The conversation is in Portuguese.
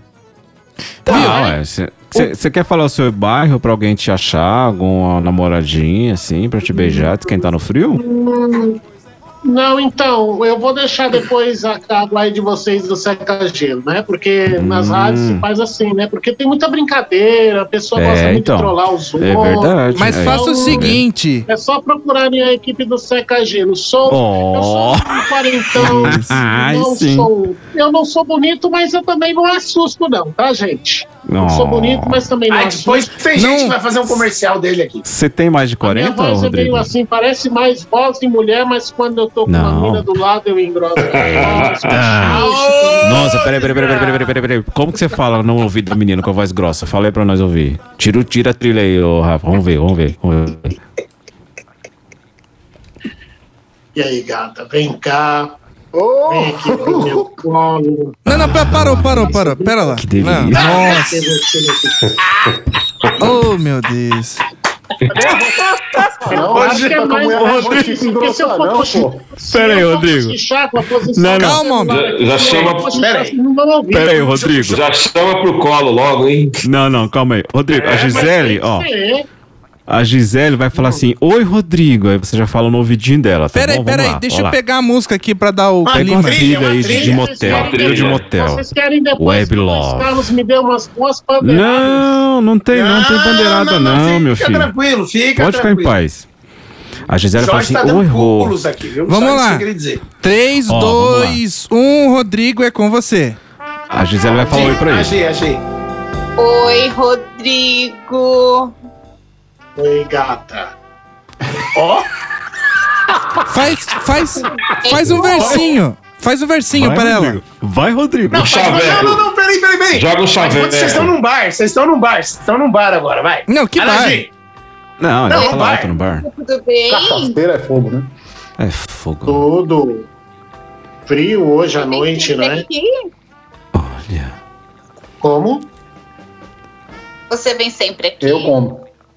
Ah, ué, você- você você quer falar o seu bairro pra alguém te tá achar, alguma namoradinha, assim, pra te beijar, te esquentar no frio? Não, então, eu vou deixar depois a cargo aí de vocês do Seca Gelo, né? Porque nas Hum. rádios se faz assim, né? Porque tem muita brincadeira, a pessoa É, gosta muito então. de trollar os É outros. verdade, Mas é. faça o seguinte. É só procurar minha equipe do Seca Gelo. Sou Oh. um quarentão. Ai, não sim. sou. um- Eu não sou bonito, mas eu também não assusto, não, tá, gente? Não sou Oh. bonito, mas também não Aí depois tem gente Não. que vai fazer um comercial dele aqui. Você tem mais de minha 40, voz é meio Rodrigo? assim, parece mais voz de mulher, mas quando eu tô com Não. É. uma mina do lado, eu engrosso. Nossa, Ah. Nossa, peraí, peraí, peraí, peraí, peraí, peraí, peraí. Como que você fala no ouvido do menino com a voz grossa? Fala aí pra nós ouvir. Tira, o- tira a trilha aí, ô Rafa. Vamos ver, vamos ver. Vamos ver. E aí, gata, vem cá. Vem aqui pro meu colo. Não, não, pa- parou, parou, parou. Pera lá. delícia. Não, nossa. Oh, meu Deus. Eu acho tá que é mais baixo, porque se eu for cochichar- se Pera aí, eu for Rodrigo. cochichar com a posição Não, não. do Calma, celular homem. aqui, Já eu chama- vou cochichar, Pera aí. vocês não vão ouvir. Pera aí, Rodrigo. Já chama pro colo logo, hein? Não, não, calma aí. Rodrigo, a Gisele, ó. É. A Gisele vai falar assim: Oi, Rodrigo. Aí você já fala no ouvidinho dela, tá Peraí, bom? Vamos peraí, lá, deixa ó lá. eu pegar a música aqui pra dar o Pega uma clima. trilha aí de, de Vocês motel. querem Trilha de depois- motel. Vocês querem depois Web que o Luiz Love. Carlos me deu umas boas pandeiradas? Não, não tem, não, tem bandeirada, não, meu fica filho. tranquilo, fica Pode ficar em tranquilo. paz. A Gisele fala Jorge assim: tá Oi, dando Rô. pulos aqui, viu? Vamos Só isso lá. que eu queria dizer. 3, Ó, vamos lá. 2, 1, Rodrigo, é com você. A Gisele vai falar um oi pra ele. Achei, achei. Oi, Rodrigo. Oi, gata. Ó, Faz, faz, faz um versinho. Faz um versinho Vai, pra ela. Rodrigo. Vai, Rodrigo. não, faz- chaveco. não, não, não, peraí, peraí, peraí. Joga um Mas chaveco. quando Vocês estão num bar, vocês estão num bar, vocês estão num bar agora, vai. Não, que vai. Alandir, Não, ela Não, fala vai. alto no bar. Tudo bem? Tá, Cachaceira é fogo, né? É fogo. Tudo frio hoje à noite, né? Olha. Como? Você vem sempre aqui. Eu como.